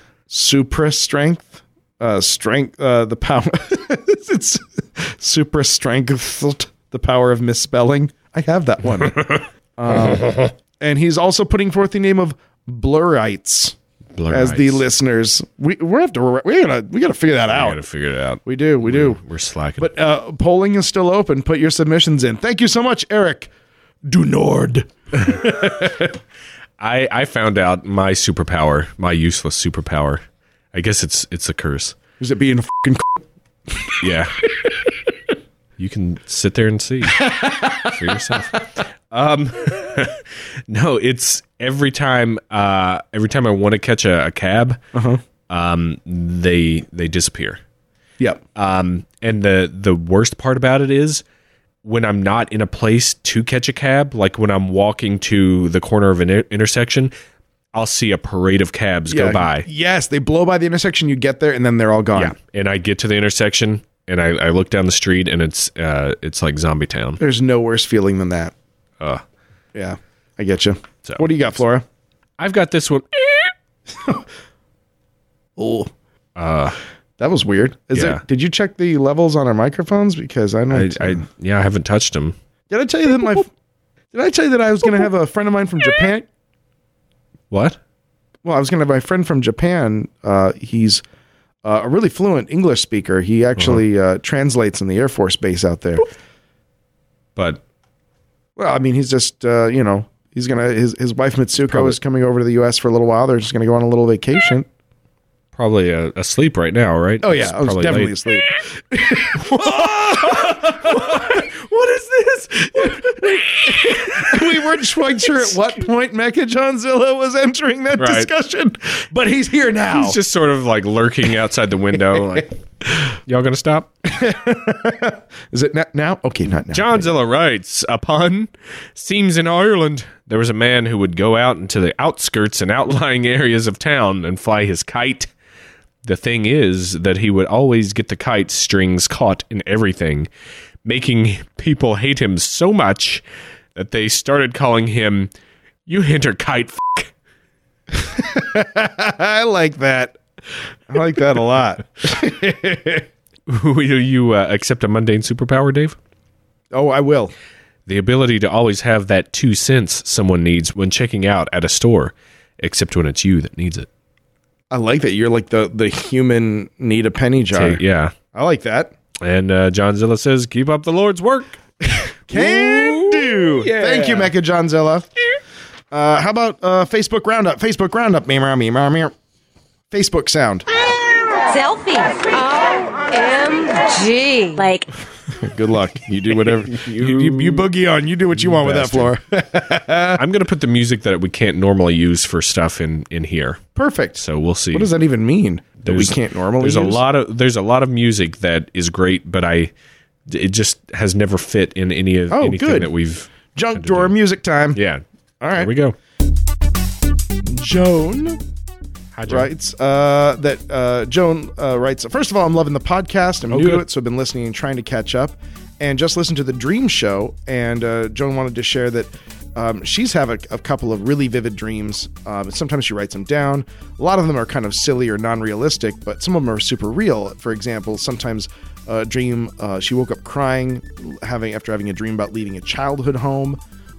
Supra strength. Uh, strength, uh, the power. it's supra strength, the power of misspelling. I have that one. um, and he's also putting forth the name of Blurites Blur as the eyes. listeners. We we have to we gotta we gotta figure that I out. gotta figure it out. we do we do. We're slacking. But uh, polling is still open. Put your submissions in. Thank you so much, Eric. Du Nord. I I found out my superpower, my useless superpower. I guess it's it's a curse. Is it being a fucking Yeah. you can sit there and see for yourself. Um, no, it's every time. Uh, Uh-huh. every time I want to catch a, a cab, um, they they disappear. Yep. Um, and the the worst part about it is when I'm not in a place to catch a cab, like when I'm walking to the corner of an inter- intersection, I'll see a parade of cabs Yeah. go by. Yes, they blow by the intersection. You get there, and then they're all gone. Yeah, and I get to the intersection and I, I look down the street and it's uh, it's like Zombie Town. There's no worse feeling than that. Uh, yeah, I get you. So- what do you got, Flora? I've got this one. Oh, uh, that was weird. Is yeah. there, did you check the levels on our microphones? Because I I, don't. I yeah, I haven't touched them. did I tell you that my? Did I tell you that I was going to have a friend of mine from Japan? What? Well, I was going to have my friend from Japan. Uh, he's uh, a really fluent English speaker. He actually Uh-huh. uh translates in the Air Force base out there. But Well, I mean, he's just uh, you know he's gonna his his wife Mitsuko is coming over to the U.S. for a little while. They're just gonna go on a little vacation. probably uh, asleep right now, right? Oh yeah, It's I was probably definitely late. asleep. what is this? we weren't quite sure at what point Mecha Johnzilla was entering that Right. discussion, but he's here now. He's just sort of like lurking outside the window. Like, y'all gonna stop? is it na- now? Okay, not now. Johnzilla writes upon seems in Ireland there was a man who would go out into the outskirts and outlying areas of town and fly his kite. The thing is that he would always get the kite strings caught in everything, making people hate him so much that they started calling him "You hinter kite." F-. I like that. I like that a lot. Will you uh, accept a mundane superpower, Dave? Oh, I will. The ability to always have that two cents someone needs when checking out at a store, except when it's you that needs it. I like that. You're like the the human need a penny jar. yeah. I like that. And uh, John Zilla says, "Keep up the Lord's work." Can do. Thank you, Mecha Johnzilla. Uh, how about uh, Facebook Roundup? Facebook Roundup. Meow, meow, meow, meow, meow. Facebook sound. Selfie. OMG. Like, Good luck. You do whatever. you, you, you boogie on. You do what you want with that, Flora. Uh, I'm going to put the music that we can't normally use for stuff in in here, Perfect. So, so we'll see. what does that even mean? That we There's- can't normally There's use? a lot of there's a lot of music that is great, but I it just has never fit in any of Oh, anything good. that we've. Junk drawer music time. Yeah. All right. There we go. Joan Hi, John. writes uh, that uh, Joan uh, writes. First of all, I'm loving the podcast. I'm new to good. it, so I've been listening and trying to catch up. And just listened to the Dream Show, and uh, Joan wanted to share that um, she's have a, a couple of really vivid dreams. Um, sometimes she writes them down. A lot of them are kind of silly or non-realistic, but some of them are super real. For example, sometimes a dream uh, she woke up crying, having after having a dream about leaving a childhood home